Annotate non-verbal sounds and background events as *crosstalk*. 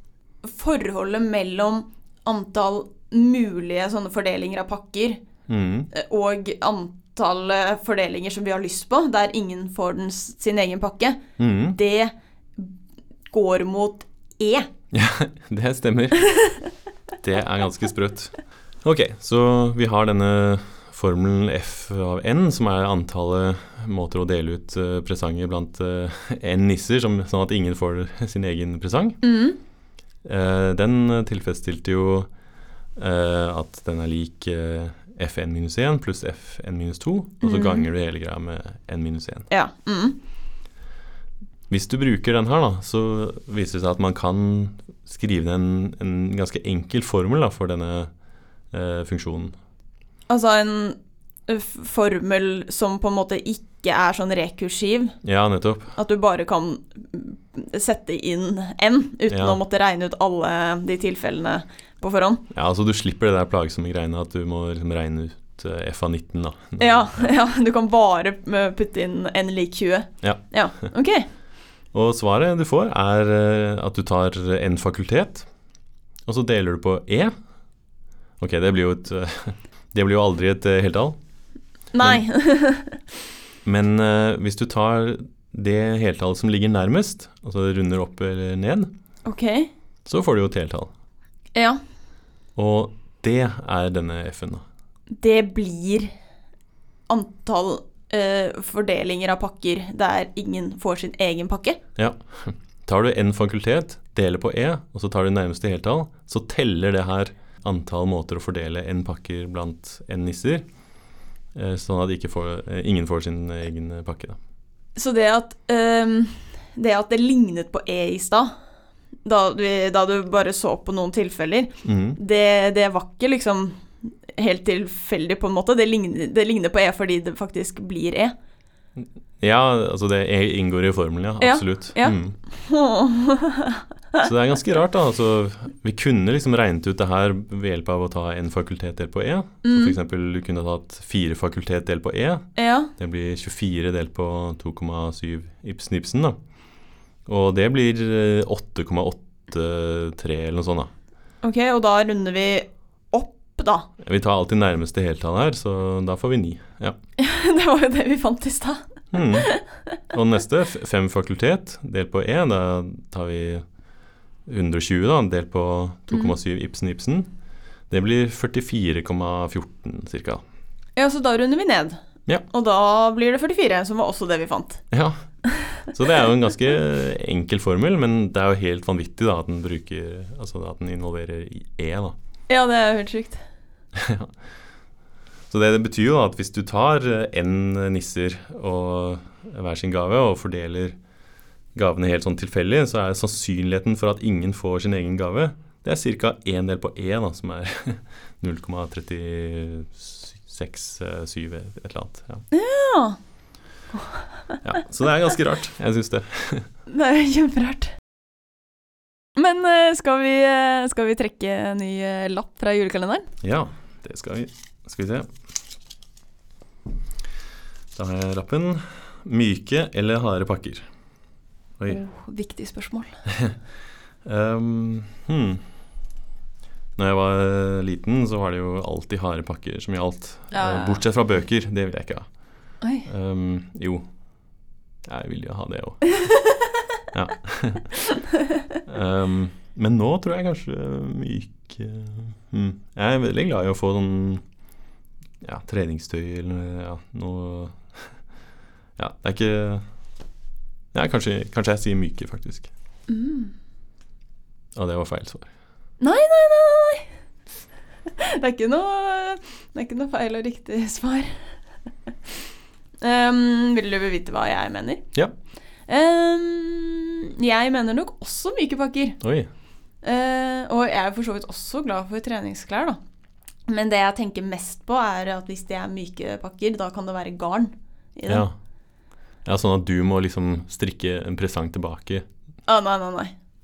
Forholdet mellom antall mulige sånne fordelinger av pakker Mhm. eh, og antall fordelinger som vi har lyst på, der ingen får den, sin egen pakke, mm. det går mot E. *laughs* Ja, det stemmer. Det er ganske sprøtt. Ok, så vi har denne formelen f av n, som er antallet måter å dele ut eh, presanger blant eh, n nisser, sånn at ingen får sin egen presang. Mm. Eh, den tilfredsstilte jo eh, at den er lik eh, fn minus 1 pluss fn minus 2, og så mm. ganger du hele greia med n minus 1. Ja. Mm. Hvis du bruker den her, da, så viser det seg at man kan skrive ned en, en ganske enkel formel da, for denne eh, funksjonen. Altså en formel som på en måte ikke er sånn rekursiv. Ja, nettopp. At du bare kan mm, sette inn n uten Ja. å måtte regne ut alle de tilfellene på forhånd. Ja, altså Du slipper det der plagsomme greiene at du må liksom regne ut eh, f av 19. da. *laughs* Ja, ja, du kan bare putte inn n lik 20. Ja. ja. *laughs* Ok. Og svaret du får, er eh, at du tar en fakultet, og så deler du på e. Ok, det blir jo et eh, *laughs* Det blir jo aldri et eh, heltall. Nei. Men men hvis du tar det heltallet som ligger nærmest, altså runder opp eller ned, ok. så får du jo et heltall. Ja. Og det er denne f-en. da. Det blir antall uh, fordelinger av pakker der ingen får sin egen pakke. Ja. Tar du n fakultet, deler på e, og så tar du nærmeste heltall, så teller det her antall måter å fordele n pakker blant n nisser, eh, sånn at får, eh, ingen får sin egen pakke. Da. Så det at um, Det at det lignet på E i stad, da, vi- da du bare så på noen tilfeller, Mm. det, det var ikke liksom helt tilfeldig, på en måte. Det ligner, det ligner på E fordi det faktisk blir E. Ja, altså det e inngår i formelen, ja. Absolutt. ja. Mm. Så det er ganske rart, da. Altså, vi kunne liksom regnet ut det her ved hjelp av å ta en fakultet delt på E. Så Mm. eksempel du kunne tatt fire fakultet delt på E. ja. Det blir 24 delt på 2,7 Ibsen Ibsen, da. Og det blir eh, 8,83 eller noe sånt, da. Ok, og da runder vi opp, da. Vi tar alltid nærmeste heltall her, så da får vi 9. Ja. *laughs* Det var jo det vi fant i stad. Mm. *laughs* Og neste, fem fakultet delt på E, da tar vi 120 da, delt på 2,7 Ibsen Ibsen. Det blir 44,14 cirka. Ja, så da runder vi ned. Ja. Og da blir det 44, som var også det vi fant. Ja, så det er jo en ganske enkel formel, men det er jo helt vanvittig da at den bruker, altså at den involverer E da. Ja, det er jo helt sjukt. *laughs* Så det, det betyr jo at hvis du tar n nisser og hver sin gave og fordeler gavene helt sånn tilfeldig, så er sannsynligheten for at ingen får sin egen gave, det er ca. én del på E, da, som er *laughs* 0,36,7 et eller annet. Ja. Ja. Ja, så det er ganske rart. Jeg syns det. *laughs* Det er kjemperart. Men eh, skal vi, eh, skal vi trekke en ny eh, lapp fra julekalenderen? Ja, det skal vi. Skal vi se. Da har jeg lappen. Myke eller harde pakker? Oi. Oh, viktig spørsmål. Um, *laughs* hmm. Når jeg var eh, liten, så var det jo alltid harde pakker som gjaldt. Ja. Eh, Bortsett fra bøker. Det vil jeg ikke ha. Um, jo, jeg vil jo ha det òg. *laughs* ja. *laughs* um, men nå tror jeg kanskje myke hmm. Jeg er veldig glad i å få sånn ja, treningstøy eller ja, noe *laughs* Ja, det er ikke ja, kanskje, kanskje jeg sier myke, faktisk. Mm. Og det var feil svar. Nei. Det er ikke noe, det er ikke noe feil og riktig svar. Um, vil du vite hva jeg mener? Ja. Um, jeg mener nok også myke pakker. Oi. Uh, og jeg er for så vidt også glad for treningsklær, da. Men det jeg tenker mest på, er at hvis det er myke pakker, da kan det være garn i dem. Ja. ja, sånn at du må liksom strikke en presang tilbake. Å, nei, nei, nei.